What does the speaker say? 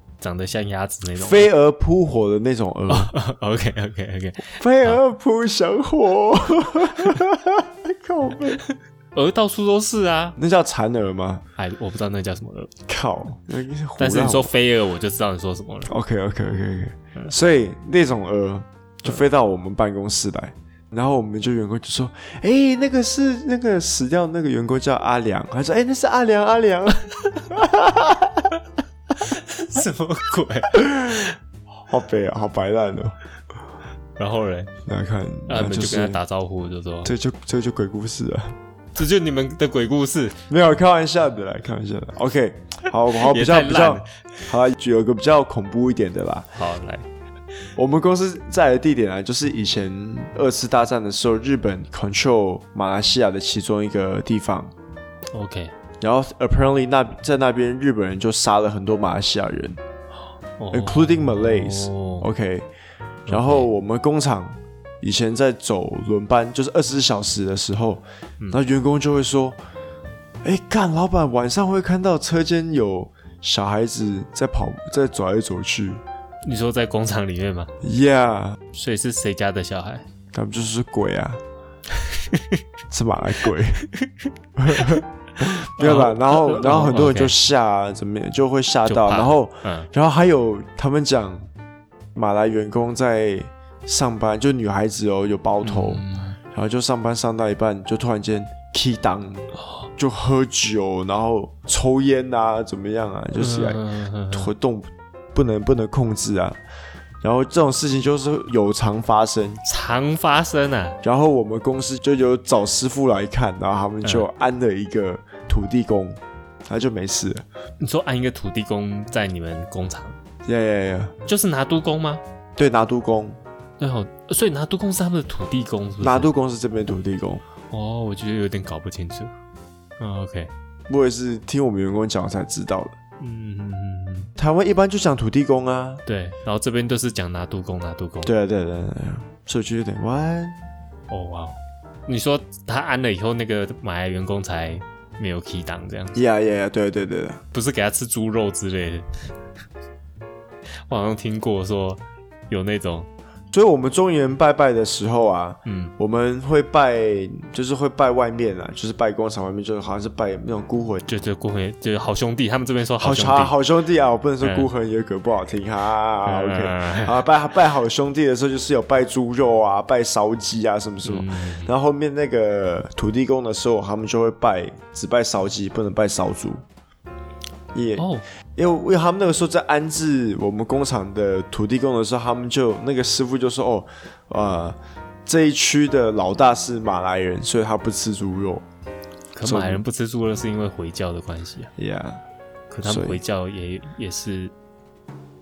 长得像鸭子那 种。飞蛾扑火的那种鹅。哦 OK OK OK， 飞蛾扑小火， 靠背，鹅到处都是啊，那叫蚕蛾吗？哎，我不知道那叫什么鹅，靠，那个胡但是你乱说嗯飞蛾，我就知道你说什么了。 OK OK OK OK，所以那种蛾就飞到我们办公室来，然后我们就员工就说：“哎、那个是那个死掉那个员工叫阿良。”他说：“哎、那是阿良，阿良。 什么鬼？”好悲啊，好白烂哦。然后嘞，来看，啊，那你们就是跟他打招呼，就说这就这就鬼故事啊，这就你们的鬼故事，没有开玩笑的啦，开玩笑的。OK，好 好比也较太比较烂了，好啦有一个比较恐怖一点的啦。好来，我们公司在的地点啊，就是以前二次大战的时候，日本 control 马来西亚的其中一个地方。 OK，然后 apparently 那在那边日本人就杀了很多马来西亚人、哦 i n c l u d i n g Malays、哦 OK，然后我们工厂以前在走轮班，就是二十四小时的时候，然后员工就会说：“哎，干老板，晚上会看到车间有小孩子在跑，在走来走去。你说在工厂里面吗？ ”Yeah，所以是谁家的小孩？他们就是鬼啊，是马来鬼。 没有啦，然后哦然后很多人就 OK 吓、啊，怎么样就会吓就到，怕然后嗯，然后还有他们讲，马来员工在上班，就女孩子哦，有包头，嗯然后就上班上到一半，就突然间 key down，就哦喝酒，然后抽烟啊，怎么样啊，就是来嗯嗯嗯活动不能不能控制啊。然后这种事情就是有常发生，常发生啊，然后我们公司就有找师傅来看，然后他们嗯就安了一个土地公，他就没事了。你说按一个土地公在你们工厂，呀呀呀！就是拿督工吗？对，拿督公，对哦，所以拿督公是他们的土地公，是不是？拿督公是这边土地公。哦，我觉得有点搞不清楚。嗯，OK，我也是听我们员工讲才知道的。嗯嗯嗯嗯，台湾一般就讲土地公啊，对，然后这边都是讲拿督工，拿督工。，对啊，对啊对啊对啊，所以就有点弯。哦哇哦，你说他安了以后，那个马来员工才没有 key 档这样，呀呀呀，对对对对，不是给他吃猪肉之类的。 我好像听过说有那种，所以我们中原拜拜的时候啊，嗯，我们会拜，就是会拜外面啊，就是拜工厂外面，就是好像是拜那种孤魂。就就过回就是好兄弟，他们这边说好兄弟，好好兄弟啊，我不能说嗯孤魂野鬼不好听哈、啊。嗯 OK，啊，拜拜好兄弟的时候，就是有拜猪肉啊，拜烧鸡啊，什么什么。然后后面那个土地公的时候，他们就会拜，只拜烧鸡，不能拜烧猪。也、哦，因为因为他们那个时候在安置我们工厂的土地公的时候，他们就那个师傅就说：“哦，呃，这一区的老大是马来人，所以他不吃猪肉。可马来人不吃猪肉是因为回教的关系啊，” Yeah, 可他所们以回教也也是